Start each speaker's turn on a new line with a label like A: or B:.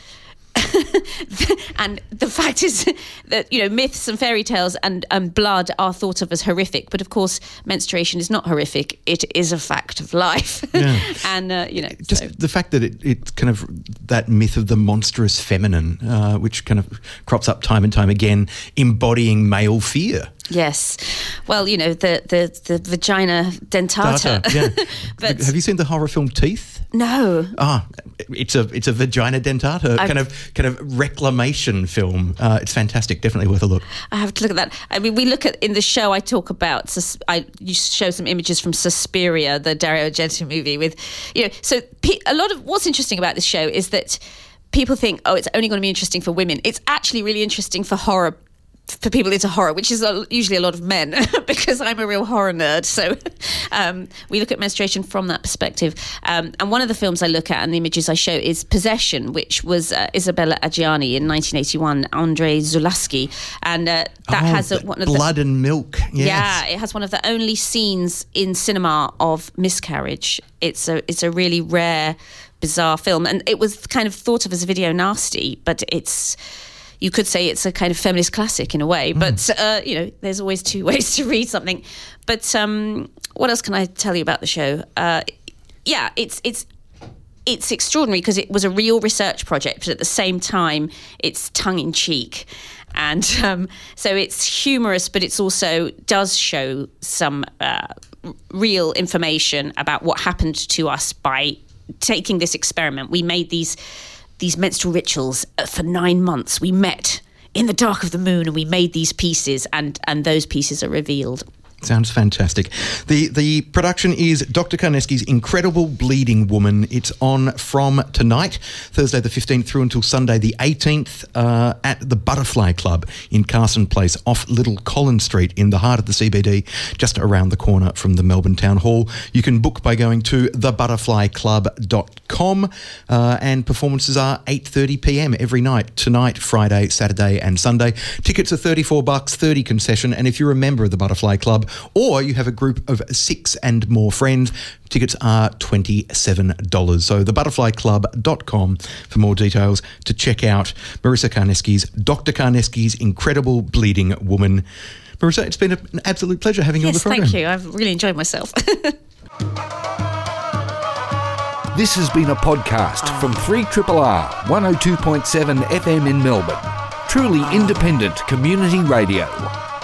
A: and the fact is that you know myths and fairy tales and, and blood are thought of as horrific, but of course menstruation is not horrific. It is a fact of life, yeah. and uh, you know
B: just so. the fact that it, it kind of that myth of the monstrous feminine, uh, which kind of crops up time and time again, embodying male fear.
A: Yes, well, you know the the, the vagina dentata.
B: Data, yeah. but have you seen the horror film Teeth?
A: No.
B: Ah, it's a it's a vagina dentata
A: I've-
B: kind of kind of reclamation film. Uh, it's fantastic. Definitely worth a look.
A: I have to look at that. I mean, we look at in the show. I talk about. I you show some images from Suspiria, the Dario Argento movie. With you know, so pe- a lot of what's interesting about this show is that people think, oh, it's only going to be interesting for women. It's actually really interesting for horror. For people into horror, which is usually a lot of men, because I'm a real horror nerd. So um, we look at menstruation from that perspective. Um, and one of the films I look at and the images I show is Possession, which was uh, Isabella Adjani in 1981, Andrei Zulawski. And uh, that
B: Oh,
A: has a, one of the,
B: blood and milk. Yes.
A: yeah, it has one of the only scenes in cinema of miscarriage. It's a it's a really rare, bizarre film, and it was kind of thought of as a video nasty, but it's. You could say it's a kind of feminist classic in a way, but uh, you know, there's always two ways to read something. But um, what else can I tell you about the show? Uh, yeah, it's it's it's extraordinary because it was a real research project, but at the same time, it's tongue in cheek. And um, so it's humorous, but it's also does show some uh, real information about what happened to us by taking this experiment. We made these these menstrual rituals uh, for nine months. We met in the dark of the moon, and we made these pieces, and and those pieces are revealed.
B: Sounds fantastic. The the production is Dr. Carnesky's Incredible Bleeding Woman. It's on from tonight, Thursday the 15th through until Sunday the 18th uh, at the Butterfly Club in Carson Place off Little Collins Street in the heart of the CBD, just around the corner from the Melbourne Town Hall. You can book by going to thebutterflyclub.com uh, and performances are 8.30pm every night, tonight, Friday, Saturday and Sunday. Tickets are 34 bucks, 30 concession and if you're a member of the Butterfly Club or you have a group of six and more friends, tickets are $27. So the thebutterflyclub.com for more details to check out Marisa Carnesky's Dr. Carnesky's Incredible Bleeding Woman. Marisa, it's been an absolute pleasure having you on the program.
A: thank you. I've really enjoyed myself.
C: This has been a podcast from 3RRR 102.7 FM in Melbourne. Truly independent community radio.